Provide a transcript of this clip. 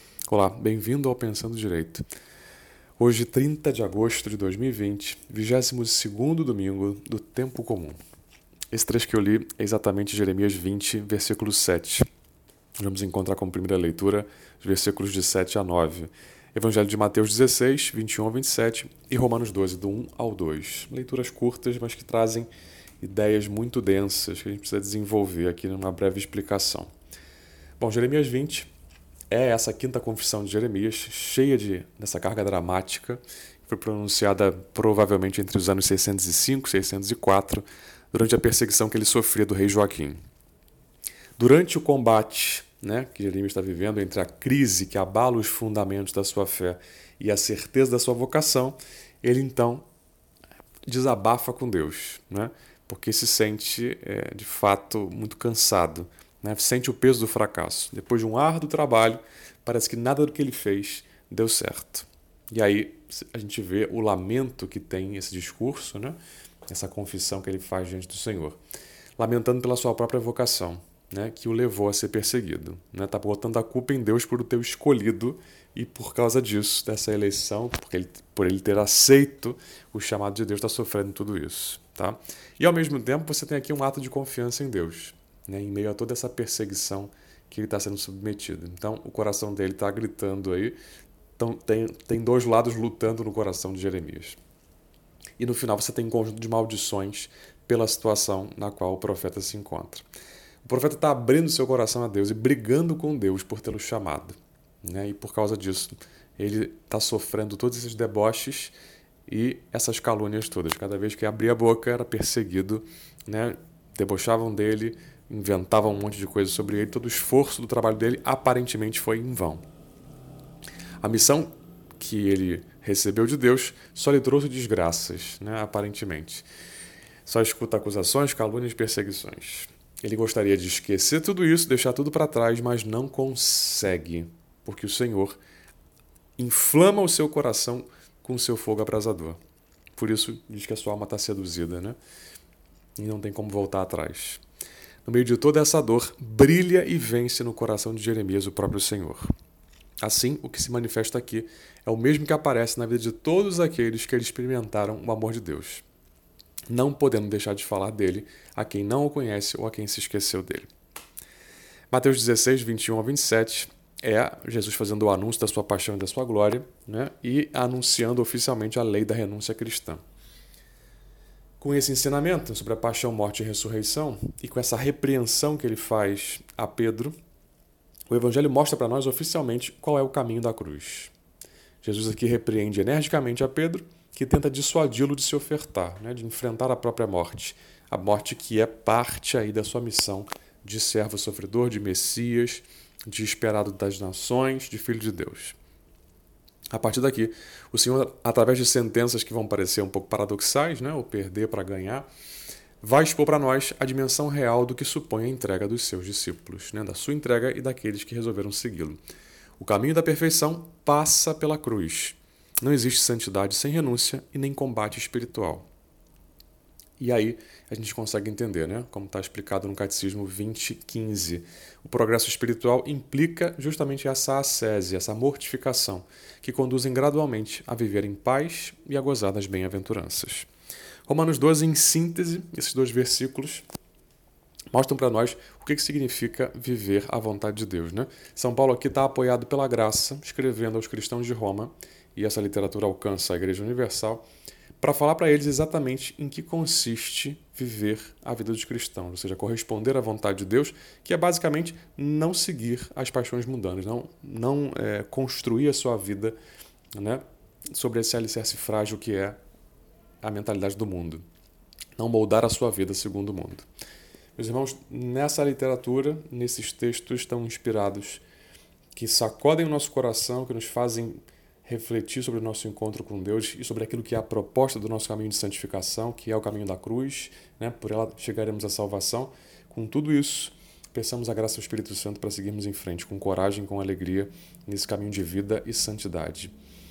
Olá, bem-vindo ao Pensando Direito. Hoje, 30 de agosto de 2020, 22 domingo do Tempo Comum. Esse trecho que eu li é exatamente Jeremias 20, versículo 7. Vamos encontrar como primeira leitura os versículos de 7 a 9. Evangelho de Mateus 16, 21 a 27 e Romanos 12, do 1 ao 2. Leituras curtas, mas que trazem ideias muito densas que a gente precisa desenvolver aqui numa breve explicação. Bom, Jeremias 20 é essa quinta confissão de Jeremias, cheia de dessa carga dramática, que foi pronunciada provavelmente entre os anos 605 e 604, durante a perseguição que ele sofria do rei Joaquim. Durante o combate né, que Jeremias está vivendo entre a crise que abala os fundamentos da sua fé e a certeza da sua vocação, ele então desabafa com Deus. Né? Porque se sente é, de fato muito cansado, né? sente o peso do fracasso. Depois de um árduo trabalho, parece que nada do que ele fez deu certo. E aí a gente vê o lamento que tem esse discurso, né? essa confissão que ele faz diante do Senhor, lamentando pela sua própria vocação. Né, que o levou a ser perseguido. Está né? Tá botando a culpa em Deus por o ter escolhido e por causa disso, dessa eleição, porque ele, por ele ter aceito o chamado de Deus, está sofrendo tudo isso. Tá? E ao mesmo tempo você tem aqui um ato de confiança em Deus, né? em meio a toda essa perseguição que ele está sendo submetido. Então o coração dele está gritando aí, então, tem, tem dois lados lutando no coração de Jeremias. E no final você tem um conjunto de maldições pela situação na qual o profeta se encontra. O profeta está abrindo seu coração a Deus e brigando com Deus por tê-lo chamado. Né? E por causa disso, ele está sofrendo todos esses deboches e essas calúnias todas. Cada vez que abria a boca era perseguido, né? debochavam dele, inventavam um monte de coisas sobre ele. Todo o esforço do trabalho dele aparentemente foi em vão. A missão que ele recebeu de Deus só lhe trouxe desgraças, né? aparentemente. Só escuta acusações, calúnias e perseguições. Ele gostaria de esquecer tudo isso, deixar tudo para trás, mas não consegue, porque o Senhor inflama o seu coração com seu fogo abrasador. Por isso diz que a sua alma está seduzida, né? E não tem como voltar atrás. No meio de toda essa dor, brilha e vence no coração de Jeremias o próprio Senhor. Assim, o que se manifesta aqui é o mesmo que aparece na vida de todos aqueles que experimentaram o amor de Deus, não podendo deixar de falar dele a quem não o conhece ou a quem se esqueceu dele. Mateus 16, 21 a 27 é Jesus fazendo o anúncio da sua paixão e da sua glória né, e anunciando oficialmente a lei da renúncia cristã. Com esse ensinamento sobre a paixão, morte e ressurreição, e com essa repreensão que ele faz a Pedro, o Evangelho mostra para nós oficialmente qual é o caminho da cruz. Jesus aqui repreende energicamente a Pedro, que tenta dissuadi-lo de se ofertar, né, de enfrentar a própria morte, a morte que é parte aí da sua missão de servo sofredor, de Messias, de esperado das nações, de filho de Deus. A partir daqui, o Senhor, através de sentenças que vão parecer um pouco paradoxais, né, o perder para ganhar, vai expor para nós a dimensão real do que supõe a entrega dos seus discípulos, né, da sua entrega e daqueles que resolveram segui-lo. O caminho da perfeição passa pela cruz. Não existe santidade sem renúncia e nem combate espiritual. E aí a gente consegue entender, né? como está explicado no Catecismo 2015. O progresso espiritual implica justamente essa ascese, essa mortificação, que conduzem gradualmente a viver em paz e a gozar das bem-aventuranças. Romanos 12, em síntese, esses dois versículos mostram para nós o que significa viver a vontade de Deus. Né? São Paulo aqui está apoiado pela graça, escrevendo aos cristãos de Roma, e essa literatura alcança a Igreja Universal, para falar para eles exatamente em que consiste viver a vida dos cristãos, ou seja, corresponder à vontade de Deus, que é basicamente não seguir as paixões mundanas, não, não é, construir a sua vida né, sobre esse alicerce frágil que é a mentalidade do mundo, não moldar a sua vida segundo o mundo. Meus irmãos, nessa literatura, nesses textos estão inspirados que sacodem o nosso coração, que nos fazem refletir sobre o nosso encontro com Deus e sobre aquilo que é a proposta do nosso caminho de santificação, que é o caminho da cruz, né? por ela chegaremos à salvação. Com tudo isso, peçamos a graça do Espírito Santo para seguirmos em frente com coragem, com alegria, nesse caminho de vida e santidade.